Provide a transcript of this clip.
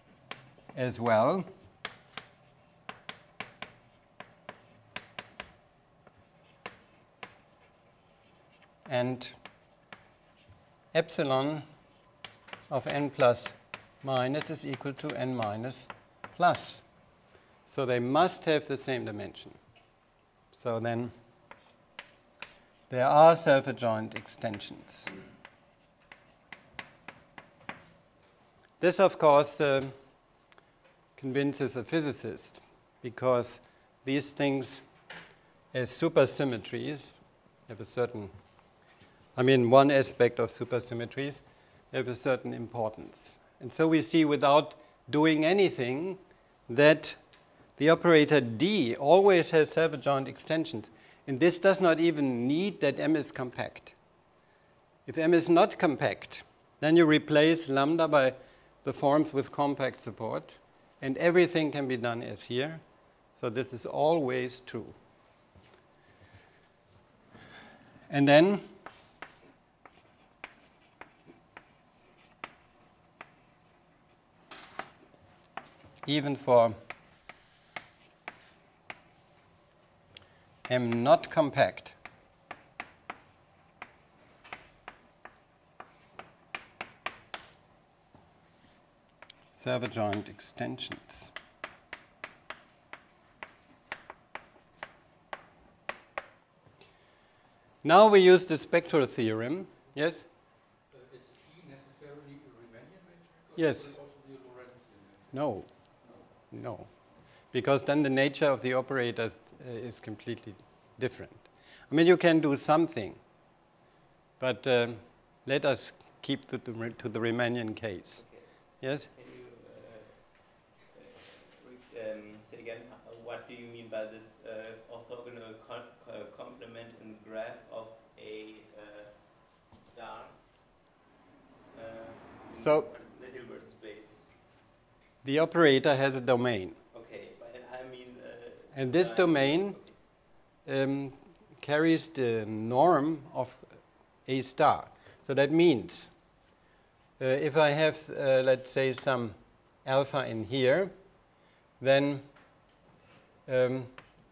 as well. And epsilon of n plus minus is equal to n minus plus. So they must have the same dimension. So then there are self-adjoint extensions. This, of course, uh, convinces a physicist because these things as supersymmetries have a certain, I mean, one aspect of supersymmetries have a certain importance. And so we see without doing anything that the operator D always has self-adjoint extensions. And this does not even need that M is compact. If M is not compact, then you replace lambda by the forms with compact support, and everything can be done as here. So this is always true. And then even for M not compact. Self-adjoint extensions. Now we use the spectral theorem. Yes? Uh, is G necessarily a Riemannian metric? Yes. Will also be a Lorentzian metric? No. No. Because then the nature of the operators uh, is completely different. I mean, you can do something, but uh, let us keep to the, to the Riemannian case. Okay. Yes? Can you uh, uh, um, say again, uh, what do you mean by this uh, orthogonal uh, complement in the graph of a uh, star? Uh, So- what is the Hilbert space? The operator has a domain. Okay, but I mean. Uh, And this uh, domain um, carries the norm of a star. So that means uh, if I have, uh, let's say, some alpha in here, then um,